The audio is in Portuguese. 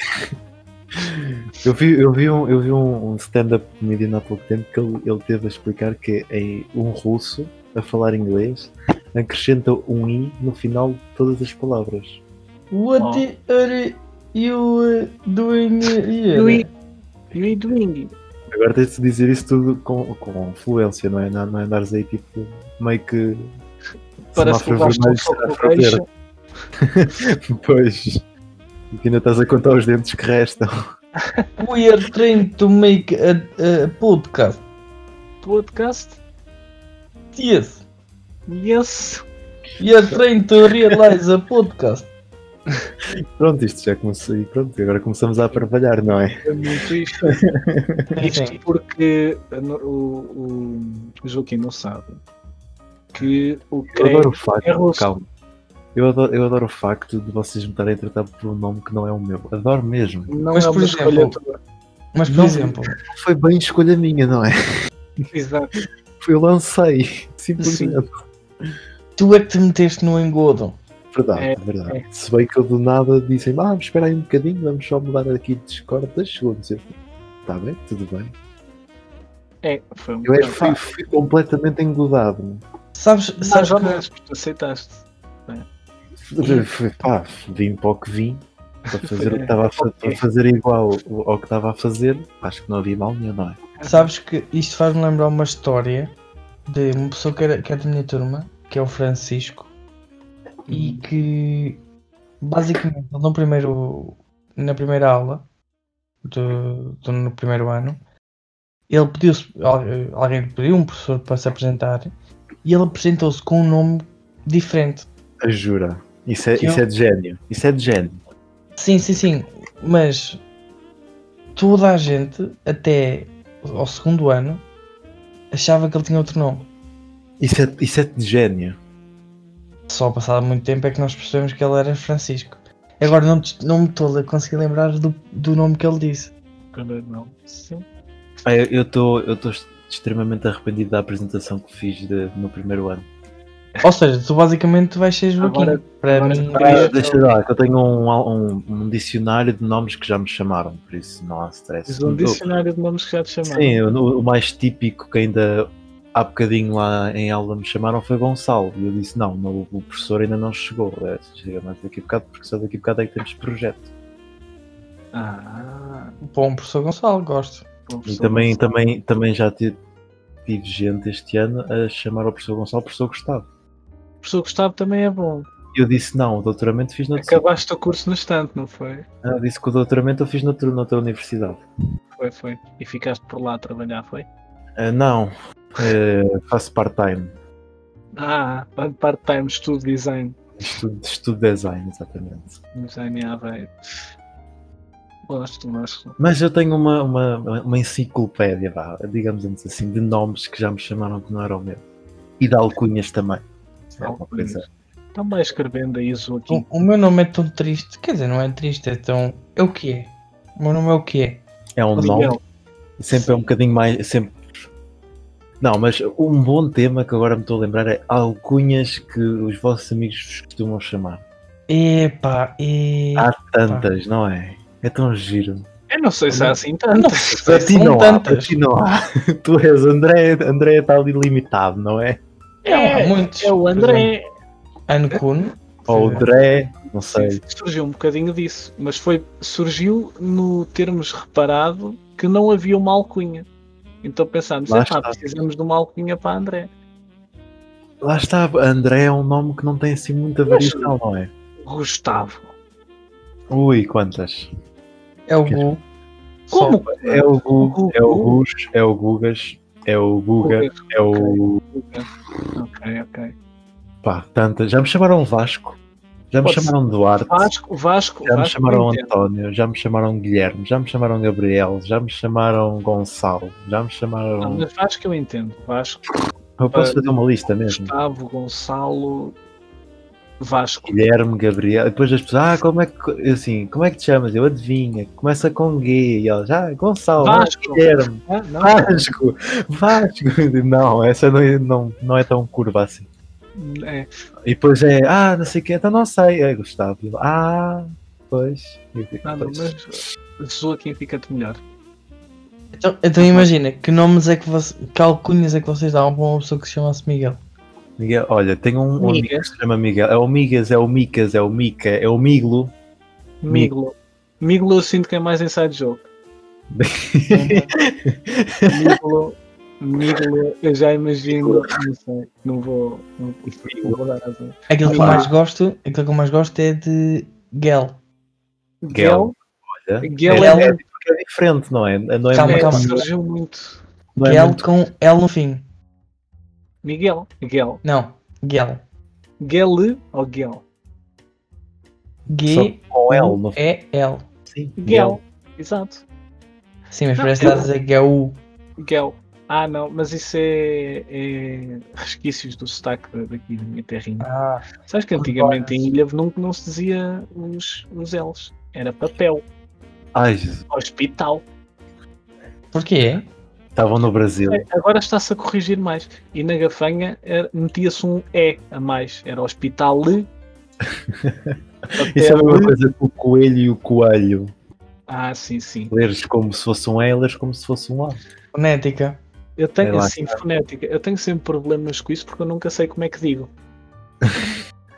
Eu vi, eu vi um, eu vi um, um stand-up comedian há pouco tempo que ele, ele teve a explicar que é um russo a falar inglês acrescenta um i no final de todas as palavras. What are you uh, doing here? Doing. You eat wing. Agora tens de dizer isso tudo com, com fluência, não é? Não, não é andares aí tipo meio que. Parece que semáforo levaste um vermelho, soco no semáforo verde. queixo. Pois. E que ainda estás a contar os dentes que restam. We are trying to make a, a podcast. Podcast. Yes. Yes. We are trying to realize a podcast. Pronto, isto já começou. E pronto, agora começamos a aparvalhar, não é? É muito isto. Isto Sim. porque eh, no- o, o Joaquim não sabe que o Eu adoro creio o facto. é russo. calma. Eu adoro, eu adoro o facto de vocês me estarem a tratar por um nome que não é o meu. Adoro mesmo. não Mas, é por uma exemplo, escolha tua. Mas, por Não. exemplo, Foi bem escolha minha, não é? Exato. Eu lancei. Simplesmente. tu é que te meteste no engodo. Verdade, É, verdade. Se bem que eu do nada dizem, ah, mas espera aí um bocadinho, vamos só mudar aqui de Discord, dois segundos. Está Tá bem, tudo bem. É, foi um Eu é, bocado. fui, fui completamente engodado. Sabes, Sabes, sabes já que... mas tu aceitaste. Fui- Pá, vim para o que vim. Para fazer o que estava a, fa- Ok. para fazer igual ao ao que estava a fazer, acho que não havia mal nenhum, não é? Sabes que isto faz-me lembrar uma história de uma pessoa que, era, que é da minha turma, que é o Francisco, e que basicamente ele no primeiro, na primeira aula do, do- no primeiro ano, ele pediu alguém lhe pediu um professor para se apresentar e ele apresentou-se com um nome diferente. A jura. Isso é, Que isso eu- é de gênio. Isso é de gênio. Sim, sim, sim, mas toda a gente até ao segundo ano achava que ele tinha outro nome. Isso é, isso é de gênio. Só passado muito tempo é que nós percebemos que ele era Francisco. Agora não, te- não me estou a conseguir lembrar do, do nome que ele disse. Quando é não. Sim. Ah, eu estou eu tô extremamente arrependido da apresentação que fiz de- no primeiro ano. Ou seja, tu basicamente vais ser Joaquim. Agora- para agora mim, Ah, Ah, eu- deixa lá, que eu tenho um, um- um dicionário de nomes que já me chamaram, por isso não há stress. Tens um dicionário de nomes que já te chamaram. Sim, o, o mais típico que ainda há bocadinho lá em aula me chamaram foi Gonçalo. E eu disse: não, não, o professor ainda não chegou. É, chega mais daqui a bocado, porque só daqui a bocado é que temos projeto. Ah, Bom, um professor Gonçalo, gosto. E professor também, Gonçalo. também, também já tive, tive gente este ano a chamar o professor Gonçalo professor Gustavo. O professor Gustavo também é bom. E eu disse: não, o doutoramento fiz noutro sítio. Acabaste o curso no instante, não foi? Eu disse que o doutoramento eu fiz noutro, noutra universidade. Foi, foi. E ficaste por lá a trabalhar, foi? Ah, não, eh, faço part-time. Ah, part-time, estudo design. Estudo, estudo design, exatamente. Design é aveiro. Gosto, gosto. Mas eu tenho uma, uma, uma enciclopédia, vá, digamos assim, de nomes que já me chamaram que não eram meu. E de alcunhas também. É uma coisa- Estão bem escrevendo aí, Joaquim. O, o meu nome é tão triste. Quer dizer, não é triste, é tão. É o que é. O meu nome é o que é. É um nome, Miguel, sempre é um bocadinho mais. Sempre... Não, mas um bom tema que agora me estou a lembrar é alcunhas que os vossos amigos vos costumam chamar. Epá, e... Ah, Há tantas, não é? É tão giro. Eu não sei se há assim Não tantas. sei, Para ti são não é há, para tantas. ti não há. Tu és André, André está ali limitado, não é? Não, um há muitos. É o André. É? Ancun. Ou o Dré, não sei. Surgiu um bocadinho disso, mas foi, surgiu no termos reparado que não havia uma alcunha. Então pensámos, Lá "Epá, está. precisamos de uma alcunha para André. Lá está, André é um nome que não tem assim muita Mas- variação, não é? Gustavo. Ui, quantas? É o Gu. Como? É o Gu, é o Gus, é o Gugas, é o Guga, é o. Ok, ok. pá, tantas. Já me chamaram Vasco, já me Pode ser. chamaram Duarte, Vasco, Vasco, já me Vasco chamaram entendo. António, já me chamaram Guilherme, já me chamaram Gabriel, já me chamaram Gonçalo, já me Não, chamaram. mas Vasco eu entendo. Vasco, Eu posso fazer uma lista mesmo? Gustavo, Gonçalo, Vasco. Guilherme, Gabriel, e depois as pessoas, ah, como é que, assim, como é que te chamas? Eu adivinha, começa com G, e elas, ah, Gonçalo, ah, Vasco. Guilherme, Ah, não, Vasco, Vasco, não, essa não, é- não, não é tão curva assim. é. E depois é, ah, não sei o que, então não sei, é Gustavo, E eu, ah, pois, E é eu fico, Nada, pois. mas zoa quem fica-te melhor. Então, então imagina, que nomes é que você. Que alcunhas é que vocês davam para uma pessoa que se chamasse Miguel? Miguel, olha, tem um, um amigo que Migas. se chama Miguel, é o Migas, é o Micas, é o Mica, é o Miglo, Miglo. Miglo eu sinto que é mais inside jogo. Miglo, Miglo, eu já imagino, não sei, não vou, não, não vou dar razão. Aquilo que eu Olá. mais gosto, aquilo que eu mais gosto é de Gel. Gel, olha, Gel é, é- é, é diferente, não é? Não é, Calma, é, muito- calma. surgiu muito. não é Gel muito- com L no fim. Miguel, Gel, Não, Gel. Gel ou Gel? G com L, no fim, E L. é sim, Gel. Gel, exato, Sim, mas Não, parece que eu- estás a dizer Gel. Gel. Ah não, mas isso é, é resquícios do sotaque da- daqui da minha terrinha. Ah, Sabes que antigamente em Ilha não, não se dizia os, os L's, era papel, Ai, Jesus, hospital. porquê? estavam no Brasil. É, Agora está-se a corrigir mais. E na gafanha era- metia-se um E a mais. Era hospital. Isso é a mesma coisa que o coelho e o coelho. Ah, sim, sim. Leres como se fosse um E, leres como se fosse um A. Fonética. Eu É tenho lá, assim, fonética. Eu tenho sempre problemas com isso porque eu nunca sei como é que digo.